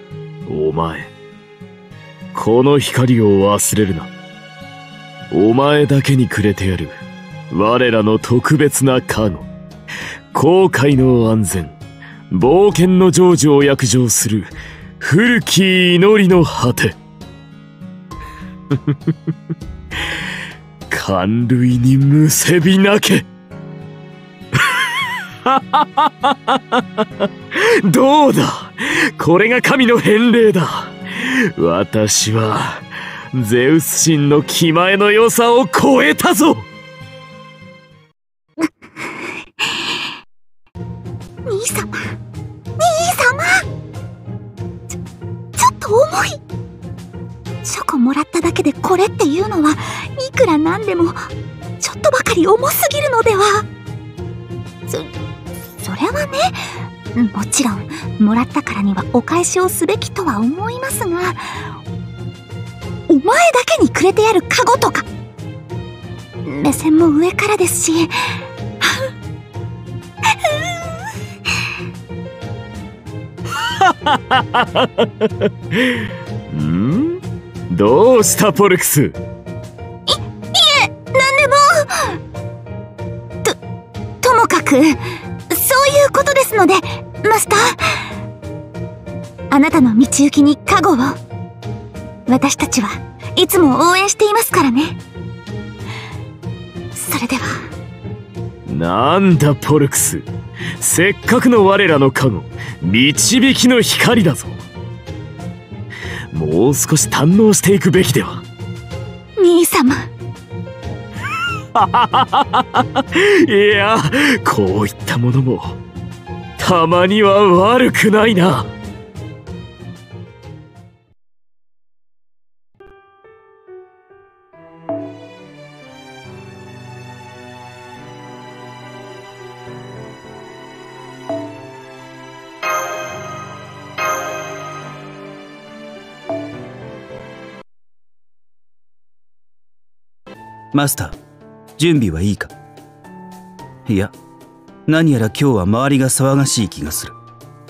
お前この光を忘れるな。お前だけにくれてやる。我らの特別な加護。航海の安全。冒険の成就を約定する。古き祈りの果て。感類にむせびなけどうだ？これが神の返礼だ。私はゼウス神の気前の良さを超えたぞ。兄様。兄様。ちょちょっと重い。チョコもらっただけでこれっていうのはいくらなんでもちょっとばかり重すぎるのでは。そそれはねもちろん。もらったからにはお返しをすべきとは思いますがお前だけにくれてやるカゴとか目線も上からですし。ん？どうしたポルクス？なんでも。とともかくそういうことですのでマスター。あなたの道行きに加護を。私たちはいつも応援していますからね。それでは。なんだポルクス。せっかくの我らの加護導きの光だぞ。もう少し堪能していくべきでは。兄様 いやこういったものもたまには悪くないな。マスター。準備はいいか？いや何やら今日は周りが騒がしい気がする。